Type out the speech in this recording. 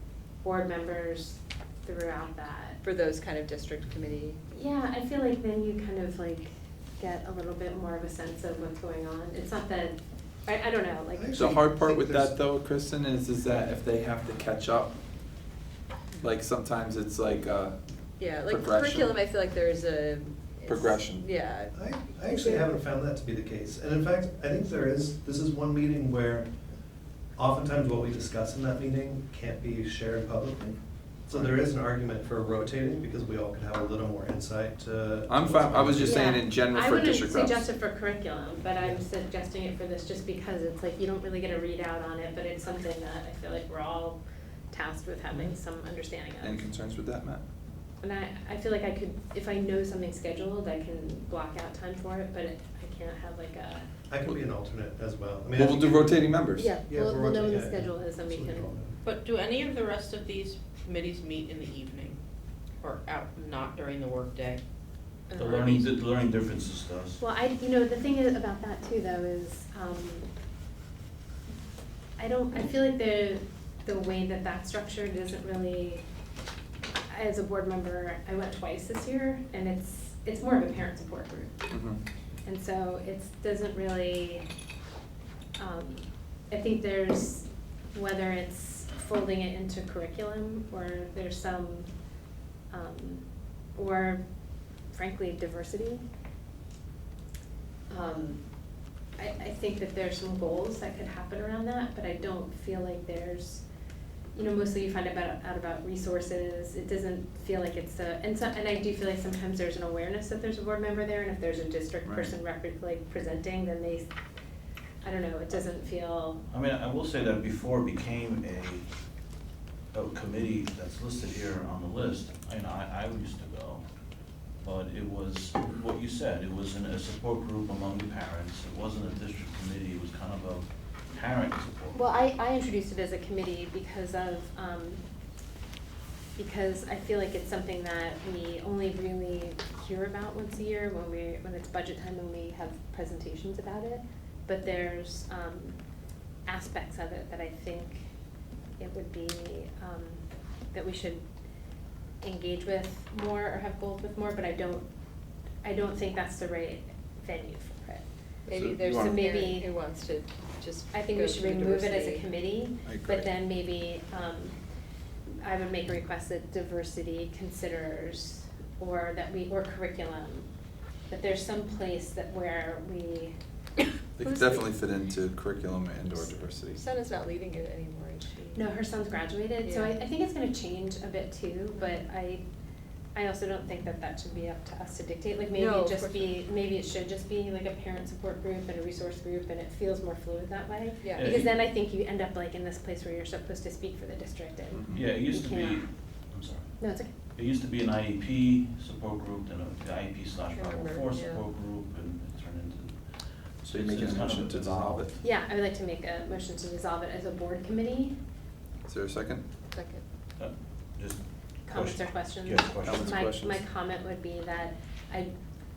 board members throughout that. for those kind of district committee. Yeah, I feel like then you kind of like get a little bit more of a sense of what's going on. It's not that, I, I don't know, like, I The actually hard part think with there's- that though, Kristen, is, is that if they have to catch up, like sometimes it's like, uh, Yeah, like Progression. curriculum, I feel like there's a. it's- Progression. Yeah. I, I actually haven't found that to be the case, and in fact, I think there is, this is one meeting where oftentimes what we discuss in that meeting can't be shared publicly. So there is an argument for rotating, because we all could have a little more insight to. I'm fine- I was just saying Yeah. in general for district I reps. wouldn't suggest it for curriculum, but I'm suggesting it for this just because it's like, you don't really get a readout on it, but it's something that I feel like we're all tasked with Mm-hmm. having some understanding of. any concerns with that, Matt? And I, I feel like I could, if I know something's scheduled, I can block out time for it, but it- I can't have like a, I can be an alternate as well. I mean, I Well, we'll think do it- rotating members. yeah, Yeah, we'll, we're we'll know when working the it. schedule is and we So we can. don't know. But do any of the rest of these committees meet in the evening or out, not during the workday? The Uh-huh. um, learning, the learning differences does. Well, I, you know, the thing is about that too, though, is, um, I don't, I feel like the, the way that that's structured isn't really, I- as a board member, I went twice this year, and it's, it's more of a parent support group. Mhm. And so it's, doesn't really, um, I think there's, whether it's folding it into curriculum, or there's some, um, or frankly, diversity. Um, I, I think that there's some goals that could happen around that, but I don't feel like there's, you know, mostly you find about, out about resources, it doesn't feel like it's a, and so, and I do feel like sometimes there's an awareness that there's a board member there, and if there's a district Right. person record, like, presenting, then they, I don't know, it doesn't feel, I mean, I will say that before it became a, a committee that's listed here on the list, you know, I, I used to go. But it was what you said, it was in a support group among the parents, it wasn't a district committee, it was kind of a parent support. Well, I, I introduced it as a committee because of, um, because I feel like it's something that we only really hear about once a year when we, when it's budget time and we have presentations about it. But there's, um, aspects of it that I think it would be, um, that we should engage with more or have goals with more, but I don't, I don't think that's the right venue for it. Maybe you there's want- some parent Maybe- who wants to just. I think we go should through remove it as a diversity. committee, I agree. but then maybe, um, I would make a request that diversity considers, or that we, or curriculum, that there's some place that where we. They could Who's- definitely fit into curriculum and or diversity. Sana's not leading it anymore, is she? No, her son's graduated, so I, Yeah. I think it's gonna change a bit too, but I, I also don't think that that should be up to us to dictate, like maybe No, it of just course be, maybe it should just be like a parent support group and a resource group, and it feels more fluid that way. Yeah. Yeah, Because you- then I think you end up like in this place where you're supposed to speak for the district and. Mhm. Yeah, it used to be, You I'm cannot. sorry. No, it's okay. It used to be an IEP support group, then a the IEP E slash Can't Bible remember, four yeah. support group, and it turned into. So you're it's- making it's a kind of motion a- to dissolve it. Yeah, I would like to make a motion to dissolve it as a board committee. Is there a second? Second. Uh, Just. Comments question- or questions? Yeah, Comments, questions. My, questions. my comment would be that I